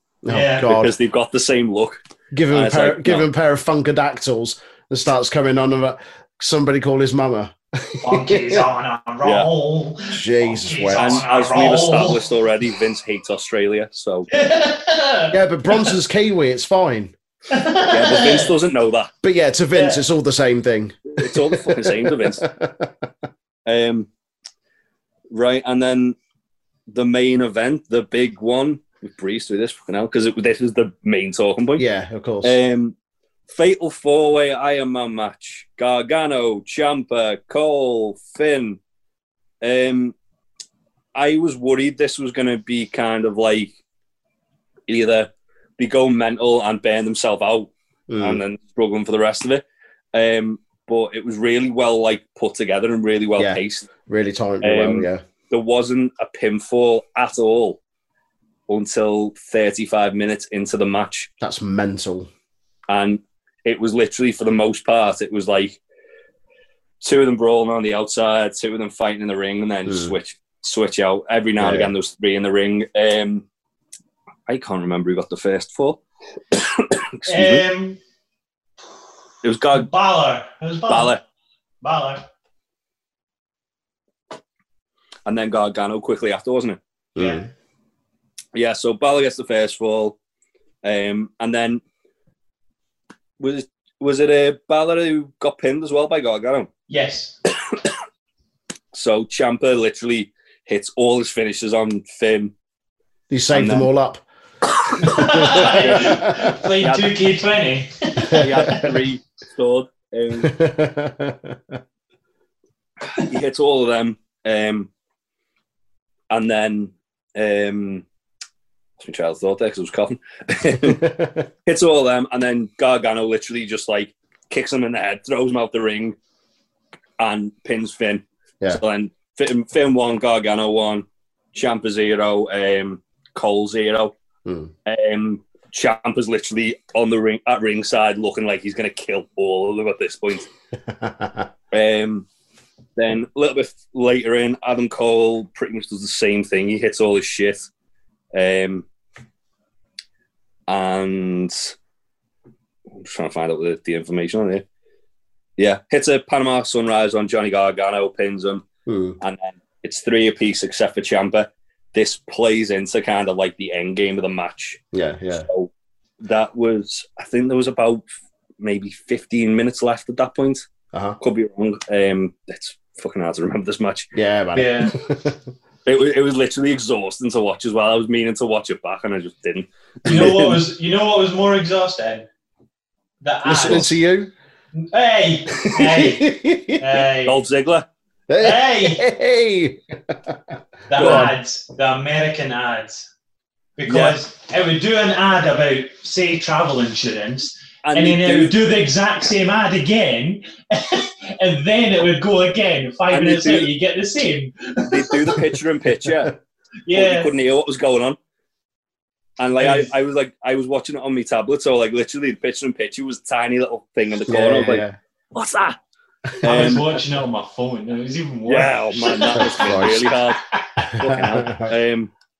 Yeah. God! because they've got the same look. give him And a it's pair, like, give no. him a pair of funkadactyls and starts coming on about somebody call his mama. Funky's on a roll. Jesus, Jeez. Wes. And Oh, as we've no. established already, Vince hates Australia, so Yeah, but Bronson's Kiwi, it's fine. yeah, but Vince doesn't know that. But yeah, to Vince, Yeah. it's all the same thing. It's all the fucking same to Vince. Um, right, and then the main event, the big one. We breezed through this fucking hell because this is the main talking point. Yeah, of course. Um, fatal four way Iron Man match: Gargano, Champa, Cole, Finn. Um, I was worried this was going to be kind of like either they go mental and burn themselves out, Mm. and then struggling for the rest of it. Um, but it was really well like put together and really well Yeah. paced. Really timed well, um, yeah. There wasn't a pinfall at all until 35 minutes into the match That's mental. and it was literally for the most part it was like two of them brawling on the outside two of them fighting in the ring and then Mm. switch switch out every now and Yeah. again there was three in the ring um i can't remember who got the first four Excuse me. um, it was god Balor. It was Balor. Balor, Balor. and then Gargano quickly after, wasn't it? Yeah. Mm. Yeah, so Balor gets the first fall, um, and then was it, was it a Balor who got pinned as well by Gargano? Yes. So Champa literally hits all his finishes on Finn, He saved And them then- all up. Played Yeah. 2K20. he had three stored. Um, he hits all of them, um, and then um, that's my child's thought there because I was coughing. hits all of them, and then Gargano literally just like kicks him in the head, throws him out the ring, and pins Finn. Yeah. So then Finn, Finn one, Gargano one, Champa zero, um, Cole zero. Hmm. Um, Champa's literally on the ring at ringside, looking like he's going to kill all of them at this point. Um, then a little bit later in, Adam Cole pretty much does the same thing. He hits all his shit. Um, and I'm just trying to find out the, the information on it. Yeah, hits a Panama Sunrise on Johnny Gargano, pins him, Ooh. and then it's three apiece except for Champa. This plays into kind of like the end game of the match. Yeah, yeah. So that was, I think there was about maybe 15 minutes left at that point. Uh huh. Could be wrong. Um, it's fucking hard to remember this match. Yeah, man. Yeah. It was, it was literally exhausting to watch as well. I was meaning to watch it back and I just didn't. You know what was? You know what was more exhausting? The Listening ads. to you. Hey, hey, hey, Dolph Ziggler. hey. hey! Hey. The Go on. ads, the American ads, because it would do an ad about say travel insurance, And, and, they then it do- would do the exact same ad again, and then it would go again. Five And they minutes do- later, you get the same. they do the picture in picture, but you Yeah, couldn't hear what was going on. And like Yes. I, I was like I was watching it on my tablet, so like literally the picture in picture was a tiny little thing in the corner. I was like, "What's that?" I was Um, watching it on my phone. It was even worse. yeah, oh man, that was Christ. really hard. Fucking yeah. hell. um,